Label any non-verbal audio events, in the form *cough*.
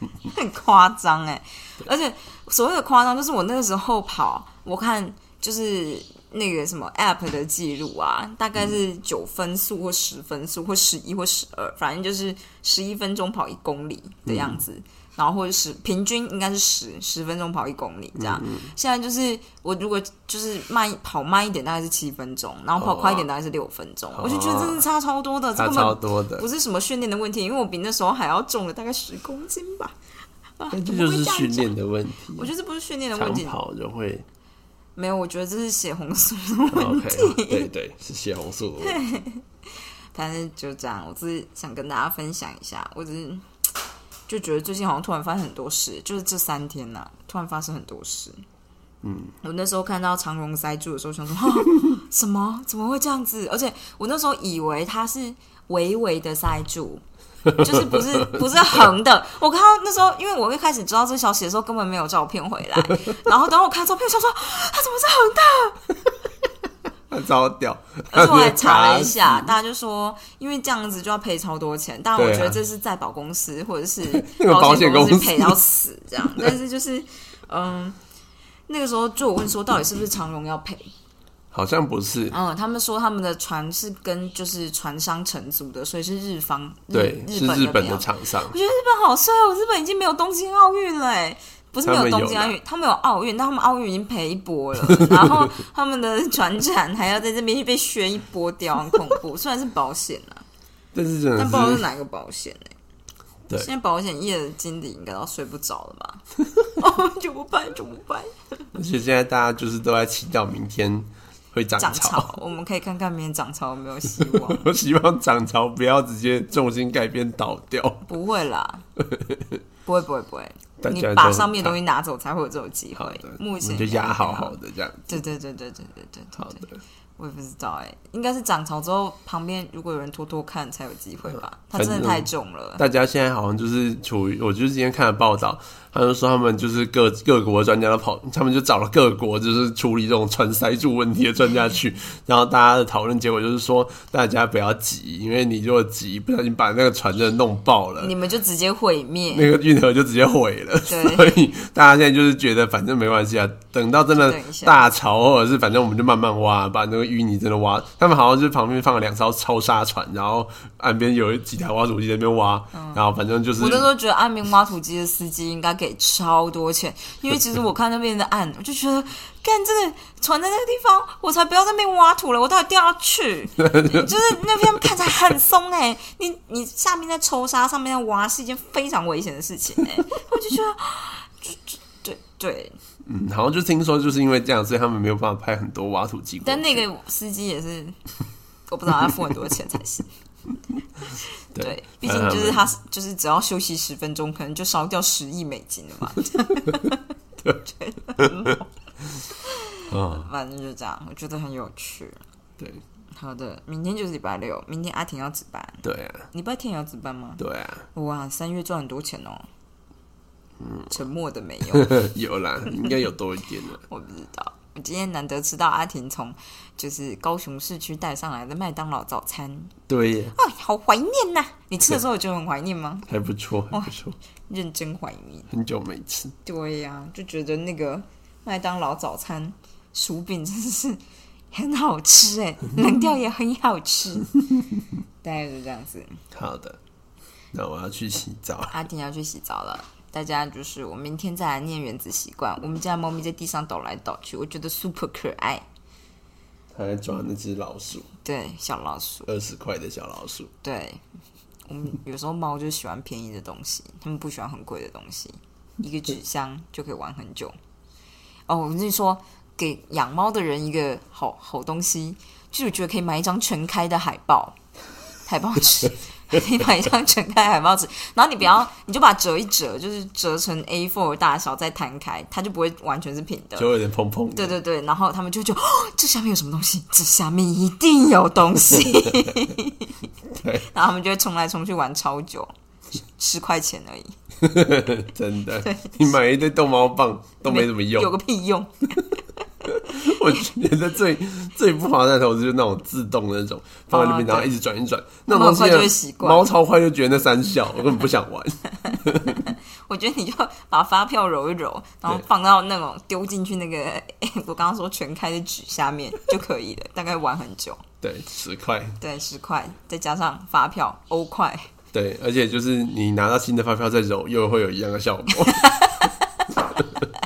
很夸张哎！而且所谓的夸张，就是我那个时候跑，我看就是那个什么 app 的记录啊，大概是九分速或十分速或十一或十二，反正就是十一分钟跑一公里的样子。然后或者十平均应该是十十分钟跑一公里这样，嗯现在就是我如果就是慢跑慢一点大概是七分钟，然后跑快一点大概是六分钟，我就觉得真的差超多的，这哦差根超本多的不，是什么训练的问题，因为我比那时候还要重了大概十公斤吧。啊，但怎这么就会是样训讲，练的问题。啊我觉得这不是训练的问长题，跑就会哦没有，我觉得这是血红素的问题。哎 OK，好对对，是血红素的问 *laughs* 题。但是就这样，我只是想跟大家分享一下，我只是就觉得最近好像突然发生很多事，就是这三天呐、突然发生很多事。嗯，我那时候看到长荣塞住的时候，想说、 *laughs* 哦、什么？怎么会这样子？而且我那时候以为他是微微的塞住。就是不是不是横的，我看到那时候，因为我一开始知道这消息的时候，根本没有照片回来，然后等我看照片，我想说他怎么是横的？他超屌，而 *laughs* 且我还查了一下，大家就说，因为这样子就要赔超多钱，但我对啊觉得这是在保公司或者是 *laughs* 那个保险公公司赔到死这 *laughs* 样，但是就是嗯。那个时候就我问说，到底是不是长荣要赔？好像不是，嗯，他们说他们的船是跟就是船商承租的，所以是日方日对，日是本日那本边的厂商，我觉得日本好衰哦，日本已经没有东京奥运了哎，不是没他们有东京奥运，他们有奥运，但他们奥运已经赔一波了，然后他们的船产还要在这边被削一波掉，很恐 *laughs* 怖。虽然是保险啊，但是真但不知道的是是哪个保险哎、对现在保险业的经理应该都睡不着了 *laughs* 吧？哦，怎么办？怎么办？，而且现在大家就是都在祈祷明天会 *laughs* 涨涨潮。潮，我们可以看看明天涨潮有没有希望。 *laughs* 我希望涨潮不要直接重心改变倒掉。不会啦，不会不会不会，大你家都把很上面的怕东西拿走才会有这种机会好的，。目前我们就压好好好的这样。对对对对对对对，好的，我也不知道哎、应该是涨潮之后旁边如果有人偷偷看才有机会吧，它真的呃反正太重了。大家现在好像就是处于，我就是今天看了报道，他们说他们就是 *laughs* 各各国专家都跑，他们就找了各国就是处理这种穿塞住问题的专家 *laughs* 去，然后大家的讨论结果就是说，大家不要急，因为你如果急，不小心把那个船真的弄爆了。你们就直接毁灭，那个运河就直接毁了， *laughs* 所对以大家现在就是觉得反正没关系啊，等到真的就等一下大潮或者是反正我们就慢慢挖，把那个淤泥真的挖。他们好像就是旁边放了两艘超沙船，然后岸边有几台挖土机在那边挖，然后反正就是嗯我那时候觉得岸边挖土机的司机应该给超多钱，因为其实我看那边的岸，我就觉得，干这个船在那个地方，我才不要在那边挖土了，我到底掉下 *laughs* 去，就是那边看起来很松哎、你你下面在抽沙，上面在挖，是一件非常危险的事情哎、我就觉得， *laughs* 就就对对，嗯，好像就听说就是因为这样，所以他们没有办法派很多挖土机过去。但那个司机也是，我不知道他付很多钱才行。对对，毕竟就是他就是只要休息十分钟，可能就烧掉十亿美金了嘛。啊，反正就这样，我觉得很有趣。对好的，明天就是礼拜六，明天阿婷要值班，对啊，礼拜天也要值班吗？对啊， *laughs* 哇，三月赚很多钱哦。 *laughs* 沉默的没有，有啦，应该有多一点的。我不知道。我今天难得吃到阿婷从就是高雄市区带上来的麦当劳早餐，对耶，哎，好怀念呐、你吃的时候就很怀念吗？还不错，还不错，认真怀念。很久没吃。对呀、就觉得那个麦当劳早餐薯饼真的是 *laughs* 很好吃哎，冷掉也很好吃，大概是这样子。好的，那我要去洗澡。阿婷要去洗澡了，大家就是我明天再来念原子习惯。我们家猫咪在地上抖来抖去，我觉得 super 可爱。他在抓那只老鼠，对，小老鼠，二十块的小老鼠。对我们有时候猫就喜欢便宜的东西，它们不喜欢很贵的东西，一个纸箱就可以玩很久。哦，我跟你说，给养猫的人一个好好东西，就是我觉得可以买一张全开的海报， *laughs* 海报纸。可以买一张全开海报纸，然后你不要，你就把它折一折，就是折成 A4 大小再摊开，它就不会完全是平的。就有点砰砰的。对对对，然后他们就就、哦、这下面有什么东西，这下面一定有东 *laughs* 西，然后他们就会冲来冲去玩超久，十块钱而已， *laughs* 真的，你买一堆逗猫棒都没怎么用有。个屁用！我觉得最最不划算的投资就是那种自动的那种，放在那边哦然后一直转一转，那种东西猫很快就会呢习惯猫超快就觉得那三笑，我根本不想玩。我觉得你就把发票揉一揉，然后对放到那种丢进去那个、 *laughs* 我刚刚说全开的纸下面就可以了，大概玩很久。对，十块，对，十块再加上发票欧块，对，而且就是你拿到新的发票再揉，又会有一样的效 *laughs* 果。